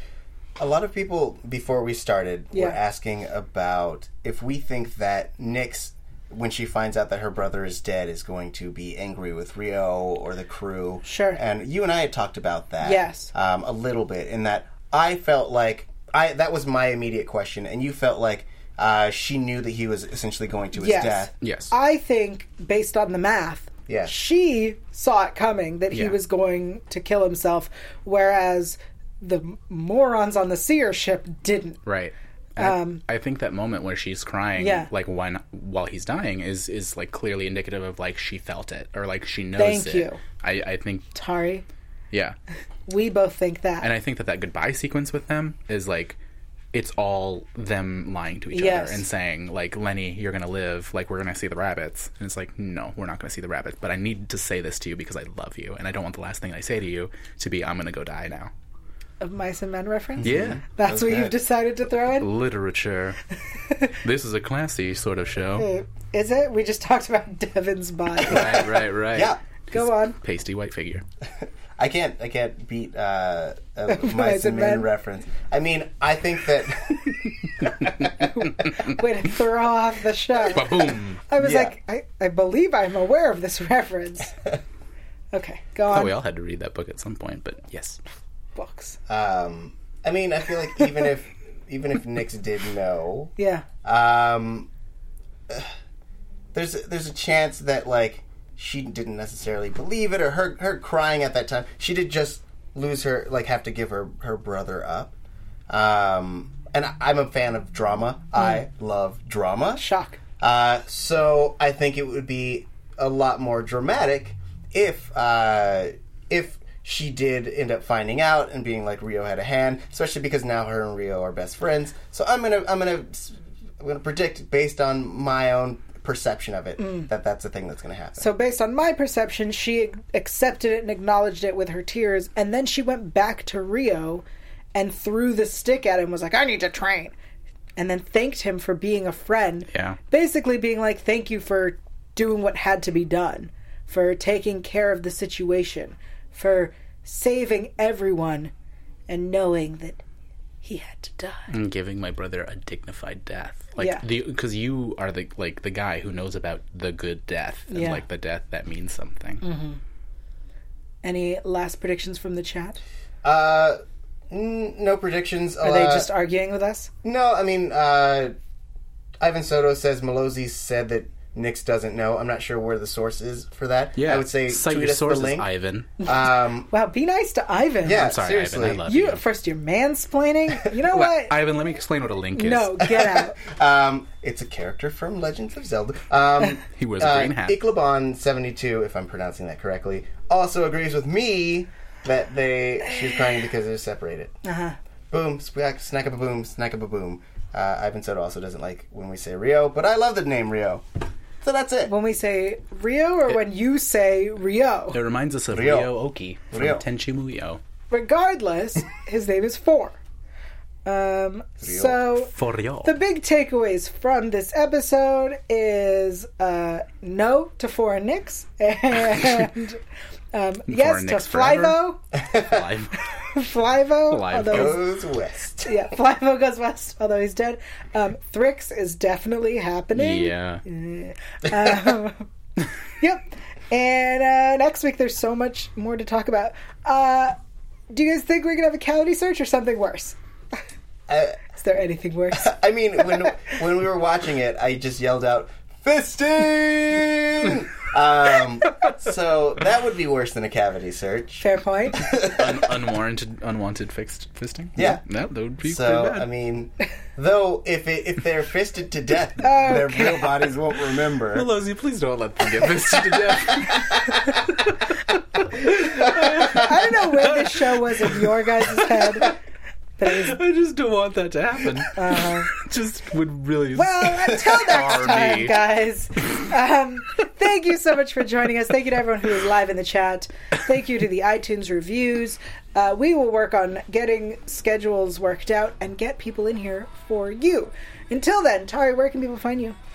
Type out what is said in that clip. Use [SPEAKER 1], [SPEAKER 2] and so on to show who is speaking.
[SPEAKER 1] A lot of people before we started
[SPEAKER 2] Yeah.
[SPEAKER 1] were asking about if we think that Nyx, when she finds out that her brother is dead, is going to be angry with Rio or the crew.
[SPEAKER 2] Sure.
[SPEAKER 1] And you and I had talked about that.
[SPEAKER 2] Yes.
[SPEAKER 1] Um, a little bit in that I felt like I that was my immediate question, and you felt like uh, she knew that he was essentially going to his
[SPEAKER 2] Yes.
[SPEAKER 1] death.
[SPEAKER 3] Yes.
[SPEAKER 2] I think, based on the math,
[SPEAKER 1] Yeah.
[SPEAKER 2] she saw it coming that he
[SPEAKER 3] Yeah.
[SPEAKER 2] was going to kill himself, whereas the morons on the seer ship didn't.
[SPEAKER 3] Right. And I- I, think that moment where she's crying,
[SPEAKER 2] um, Yeah.
[SPEAKER 3] like when while he's dying, is is like clearly indicative of like she felt it or like she knows
[SPEAKER 2] Thank
[SPEAKER 3] it.
[SPEAKER 2] you.
[SPEAKER 3] I, I think,
[SPEAKER 2] Tari,
[SPEAKER 3] yeah,
[SPEAKER 2] we both think that.
[SPEAKER 3] and I think that that goodbye sequence with them is like, it's all them lying to each
[SPEAKER 2] Yes.
[SPEAKER 3] other and saying like, Lenny, you're gonna live. Like we're gonna see the rabbits, and it's like, no, we're not gonna see the rabbits. But I need to say this to you because I love you, and I don't want the last thing I say to you to be, I'm gonna go die now.
[SPEAKER 2] A mice and men reference?
[SPEAKER 3] Yeah.
[SPEAKER 2] That's what
[SPEAKER 1] Okay.
[SPEAKER 2] you've decided to throw in?
[SPEAKER 3] Literature. this is a classy sort of show.
[SPEAKER 2] Is it? We just talked about Devin's body.
[SPEAKER 3] right, right, right.
[SPEAKER 1] Yeah.
[SPEAKER 2] Go on.
[SPEAKER 3] pasty white figure.
[SPEAKER 1] I can't. I can't beat uh, a
[SPEAKER 2] Mice
[SPEAKER 1] mice
[SPEAKER 2] and
[SPEAKER 1] and men
[SPEAKER 2] Men.
[SPEAKER 1] reference. I mean, I think that
[SPEAKER 2] Way to throw off the show.
[SPEAKER 3] Boom.
[SPEAKER 2] I was
[SPEAKER 1] Yeah.
[SPEAKER 2] like, I, I believe I'm aware of this reference. Okay, go on.
[SPEAKER 3] Oh, we all had to read that book at some point, but yes.
[SPEAKER 2] Books.
[SPEAKER 1] Um, I mean, I feel like even if even if Nix did know,
[SPEAKER 2] yeah.
[SPEAKER 1] um, ugh, there's there's a chance that like she didn't necessarily believe it, or her her crying at that time, she did just lose her like have to give her her brother up. Um, and I- I'm a fan of drama. I love drama.
[SPEAKER 2] Shock.
[SPEAKER 1] Uh, so I think it would be a lot more dramatic if uh, if she did end up finding out and being like Rio had a hand, especially because now her and Rio are best friends. So I'm gonna I'm gonna s- I'm gonna predict based on my own perception of it that that's the thing that's gonna happen.
[SPEAKER 2] Mm. So, based on my perception, she ac- accepted it and acknowledged it with her tears, and then she went back to Rio and threw the stick at him, was like, I need to train. And then thanked him for being a friend.
[SPEAKER 3] Yeah.
[SPEAKER 2] Basically, being like, thank you for doing what had to be done, for taking care of the situation, for saving everyone, and knowing that he had to die.
[SPEAKER 3] And giving my brother a dignified death. Like
[SPEAKER 2] Yeah.
[SPEAKER 3] the cuz you are the like the guy who knows about the good death and
[SPEAKER 2] Yeah.
[SPEAKER 3] like the death that means something.
[SPEAKER 2] Any last predictions from the chat?
[SPEAKER 1] Uh, n- no predictions. Uh,
[SPEAKER 2] Are they just arguing with us?
[SPEAKER 1] No, I mean, uh, Ivan Soto says Malozzi said that Nix doesn't know. I'm not sure where the source is for that. I would say
[SPEAKER 3] cite
[SPEAKER 1] tweet
[SPEAKER 3] your
[SPEAKER 1] us the
[SPEAKER 3] sources,
[SPEAKER 1] link.
[SPEAKER 3] Ivan.
[SPEAKER 1] Um,
[SPEAKER 2] Wow, be nice to Ivan.
[SPEAKER 1] yeah,
[SPEAKER 3] Sorry,
[SPEAKER 1] seriously.
[SPEAKER 3] Ivan, I love you.
[SPEAKER 2] You at first you're mansplaining. You know what?
[SPEAKER 3] Ivan, let me explain what a link is.
[SPEAKER 2] no, get out.
[SPEAKER 1] Um, it's a character from Legends of Zelda. Um,
[SPEAKER 3] He wears a green hat.
[SPEAKER 1] Iklabon72, if I'm pronouncing that correctly, also agrees with me that they she's crying because they're separated. Uh-huh. Boom, snack, snack up a boom, snack up a boom. Uh, Ivan Soto also doesn't like when we say Rio, but I love the name Rio. So that's it.
[SPEAKER 2] When we say Rio or when you say Rio.
[SPEAKER 3] It reminds us of
[SPEAKER 1] Rio.
[SPEAKER 3] Ryo, Oki from
[SPEAKER 1] Rio.
[SPEAKER 3] Tenchi Muyo.
[SPEAKER 2] Regardless, his name is Four. Um so
[SPEAKER 3] For Ryo.
[SPEAKER 2] the big takeaways from this episode is uh, no to foreign nicks and um, yes
[SPEAKER 3] Foreign
[SPEAKER 2] to
[SPEAKER 3] Nicks forever.
[SPEAKER 2] Flyvo.
[SPEAKER 3] Live.
[SPEAKER 2] Flyvo.
[SPEAKER 3] Flyvo.
[SPEAKER 2] Although
[SPEAKER 1] goes west.
[SPEAKER 2] yeah, Flyvo goes west, although he's dead. Um, Thrix is definitely happening.
[SPEAKER 3] yeah.
[SPEAKER 2] Yep. And uh, next week, there's so much more to talk about. Uh, do you guys think we're gonna have a cavity search or something worse?
[SPEAKER 1] I,
[SPEAKER 2] Is there anything worse?
[SPEAKER 1] I mean, when when we were watching it, I just yelled out "fisting." Um, so that would be worse than a cavity search.
[SPEAKER 2] Fair point.
[SPEAKER 3] Un- unwarranted, unwanted fixed fisting.
[SPEAKER 1] Yeah.
[SPEAKER 3] no, that would be
[SPEAKER 1] So
[SPEAKER 3] pretty bad.
[SPEAKER 1] I mean, though if it, if they're fisted to death,
[SPEAKER 3] Oh,
[SPEAKER 1] their real bodies won't remember.
[SPEAKER 3] Pelosi, please don't let them get fisted to death.
[SPEAKER 2] I don't know where this show was in your guys' head, but it was.
[SPEAKER 3] I just don't want that to happen.
[SPEAKER 1] Uh-huh.
[SPEAKER 2] Uh,
[SPEAKER 3] just would really.
[SPEAKER 2] well, until next
[SPEAKER 3] Army.
[SPEAKER 2] time, guys. Um, thank you so much for joining us. Thank you to everyone who is live in the chat. Thank you to the iTunes reviews. Uh, we will work on getting schedules worked out and get people in here for you. Until then, Tari, where can people find you?